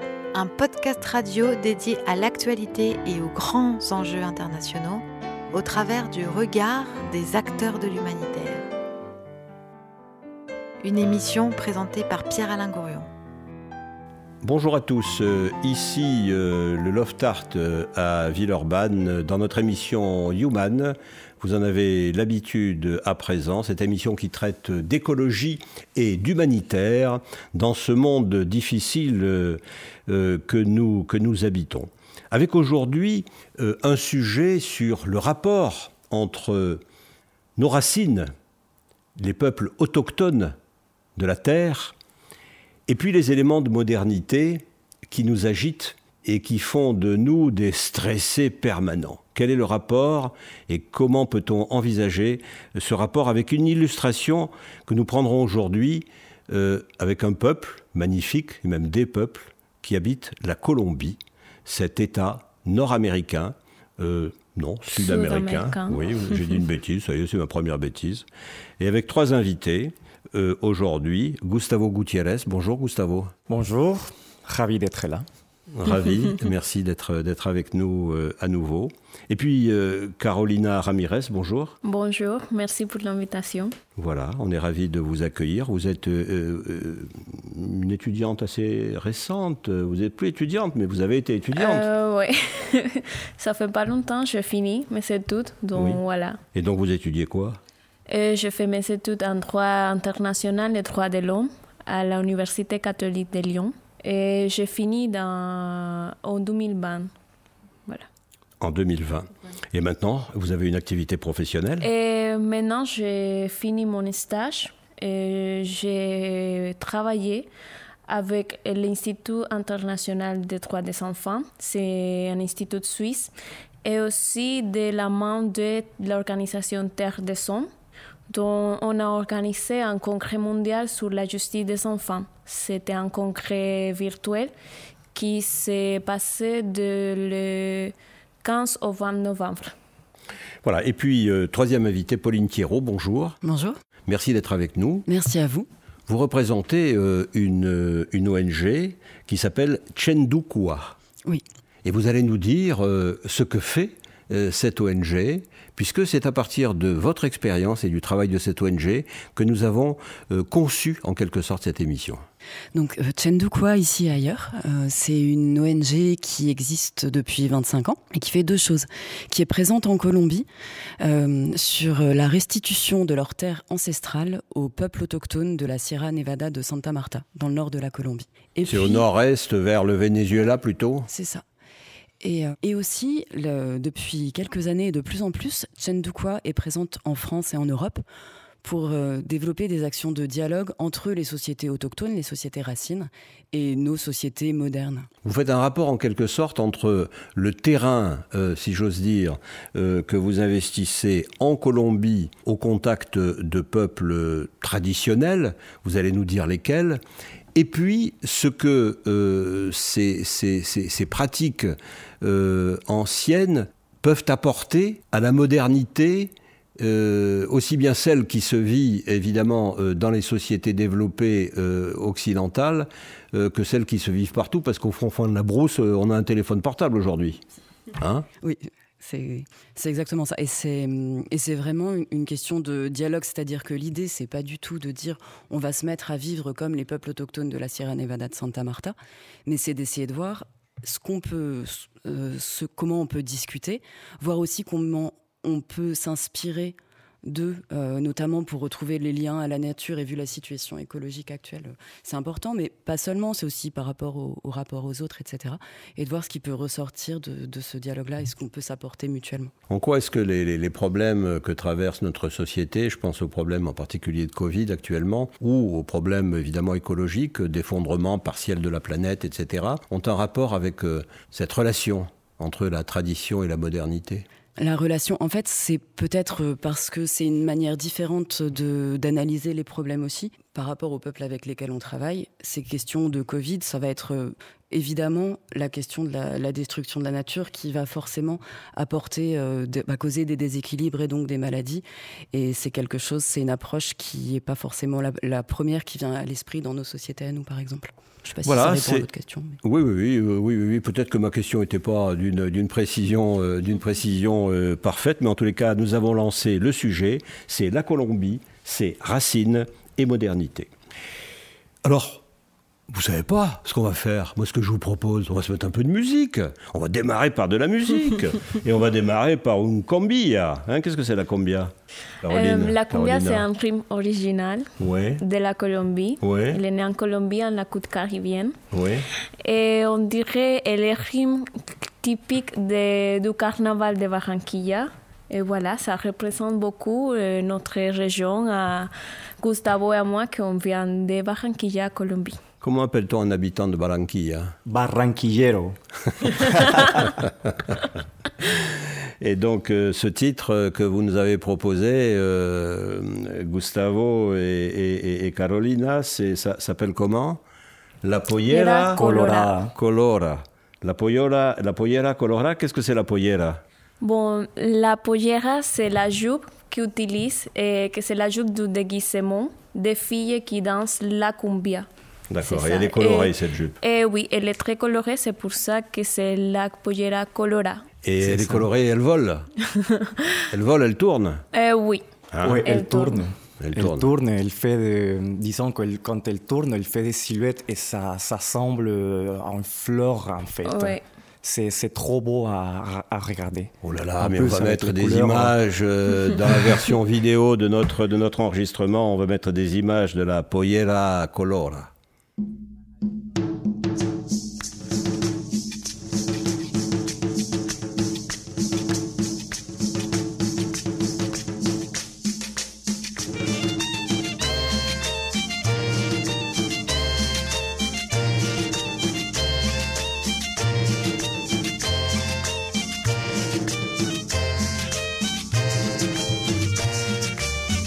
Un podcast radio dédié à l'actualité et aux grands enjeux internationaux au travers du regard des acteurs de l'humanitaire. Une émission présentée par Pierre-Alain Gourion. Bonjour à tous, euh, ici euh, le Loft Art euh, à Villeurbanne dans notre émission Human. Vous en avez l'habitude à présent, cette émission qui traite d'écologie et d'humanitaire dans ce monde difficile que, nous, que nous habitons. Avec aujourd'hui un sujet sur le rapport entre nos racines, les peuples autochtones de la Terre, et puis les éléments de modernité qui nous agitent et qui font de nous des stressés permanents. Quel est le rapport et comment peut-on envisager ce rapport avec une illustration que nous prendrons aujourd'hui euh, avec un peuple magnifique, et même des peuples, qui habitent la Colombie, cet État nord-américain, euh, non, sud-américain. oui, j'ai dit une bêtise, ça y est, c'est ma première bêtise. Et avec trois invités, euh, aujourd'hui Gustavo Gutiérrez. Bonjour Gustavo. Bonjour, ravi d'être là. Ravi, merci d'être avec nous euh, à nouveau. Et puis euh, Carolina Ramirez, bonjour. Bonjour, merci pour l'invitation. Voilà, on est ravi de vous accueillir. Vous êtes une étudiante assez récente. Vous n'êtes plus étudiante, mais vous avez été étudiante. oui, ça fait pas longtemps, je finis, mais c'est tout. Donc voilà. Et donc vous étudiez quoi? Je fais mes études en droit international et droit de l'homme à l'Université catholique de Lyon. Et j'ai fini dans, en 2020. Voilà. En 2020. Et maintenant, vous avez une activité professionnelle? Et maintenant, j'ai fini mon stage. Et j'ai travaillé avec l'Institut international des droits des enfants. C'est un institut suisse. Et aussi de la main de l'organisation Terre des Hommes dont on a organisé un congrès mondial sur la justice des enfants. C'était un congrès virtuel qui s'est passé de le 15 au 20 novembre. Voilà, et puis euh, troisième invité, Pauline Thierot, bonjour. Bonjour. Merci d'être avec nous. Merci à vous. Vous représentez euh, une, euh, une, ONG qui s'appelle Chendukwa. Oui. Et vous allez nous dire ce que fait cette ONG, puisque c'est à partir de votre expérience et du travail de cette ONG que nous avons euh, conçu en quelque sorte cette émission. Donc euh, Chendukwa, ici et ailleurs, euh, c'est une ONG qui existe depuis 25 ans et qui fait deux choses. Qui est présente en Colombie sur la restitution de leurs terres ancestrales aux peuples autochtones de la Sierra Nevada de Santa Marta, dans le nord de la Colombie. C'est au nord-est, vers le Venezuela plutôt? C'est ça. Euh, et, aussi, depuis quelques années et de plus en plus, Chendukwa est présente en France et en Europe pour euh, développer des actions de dialogue entre les sociétés autochtones, les sociétés racines et nos sociétés modernes. Vous faites un rapport en quelque sorte entre le terrain, euh, si j'ose dire, que vous investissez en Colombie au contact de peuples traditionnels, vous allez nous dire lesquels, et puis ce que euh, ces, pratiques euh, anciennes peuvent apporter à la modernité, euh, aussi bien celle qui se vit évidemment dans les sociétés développées occidentales que celles qui se vivent partout, parce qu'au fond, de la brousse, on a un téléphone portable aujourd'hui. Hein? Oui, c'est exactement ça. Et c'est vraiment une, question de dialogue, c'est-à-dire que l'idée, c'est pas du tout de dire on va se mettre à vivre comme les peuples autochtones de la Sierra Nevada de Santa Marta, mais c'est d'essayer de voir ce peut, euh, comment on peut discuter, voir aussi comment on peut s'inspirer d'eux, euh, notamment pour retrouver les liens à la nature et vu la situation écologique actuelle, c'est important, mais pas seulement, c'est aussi par rapport au, rapport aux autres, etc. Et de voir ce qui peut ressortir de, ce dialogue-là et ce qu'on peut s'apporter mutuellement. En quoi est-ce que les, problèmes que traverse notre société, je pense aux problèmes en particulier de Covid actuellement, ou aux problèmes évidemment écologiques, d'effondrement partiel de la planète, etc., ont un rapport avec euh, cette relation entre la tradition et la modernité? La relation, en fait, c'est peut-être parce que c'est une manière différente d'analyser les problèmes aussi. Par rapport aux peuples avec lesquels on travaille, ces questions de Covid, ça va être euh, évidemment la question de la, destruction de la nature qui va forcément apporter, euh, va causer des déséquilibres et donc des maladies. Et c'est quelque chose, c'est une approche qui n'est pas forcément la, première qui vient à l'esprit dans nos sociétés à nous, par exemple. Je ne sais pas si ça répond à votre question. Oui, oui, oui, oui, oui, Peut-être que ma question n'était pas d'une précision, euh, d'une précision parfaite, mais en tous les cas, nous avons lancé le sujet. C'est la Colombie, c'est Racine et modernité. Alors, vous savez pas ce qu'on va faire. Moi, ce que je vous propose, on va se mettre un peu de musique. On va démarrer par de la musique. et on va démarrer par une combia. Hein, Qu'est-ce que c'est la combia euh, La combia, c'est un rime original de la Colombie. Ouais. Elle est née en Colombie, en la côte caribéenne. Ouais. Et on dirait elle est rime typique de, du carnaval de Barranquilla. Et voilà, ça représente beaucoup euh, notre région, à Gustavo et à moi, qui on vient de Barranquilla, Colombie. Comment appelle-t-on un habitant de Barranquilla? Barranquillero. et donc, euh, ce titre que vous nous avez proposé, euh, Gustavo et, Carolina, ça s'appelle comment? La pollera colora. colora. La pollera, la pollera colora, qu'est-ce que c'est la pollera? Bon, la pollera, c'est la jupe qu'utilise, et que c'est la jupe du déguisement des filles qui dansent la cumbia. D'accord, elle est colorée cette jupe. Et oui, elle est très colorée, c'est pour ça que c'est la pollera colora. Et elle est colorée, elle vole Elle vole, elle tourne euh, Oui. Hein? Oui, elle, tourne. Elle, tourne. elle fait, de, disons que quand elle tourne, elle fait des silhouettes et ça, ça semble en fleur en fait. Oui c'est trop beau à, regarder. Oh là là, mais on va mettre des images euh, dans la version vidéo de notre, de notre enregistrement, on va mettre des images de la Pollera Colora.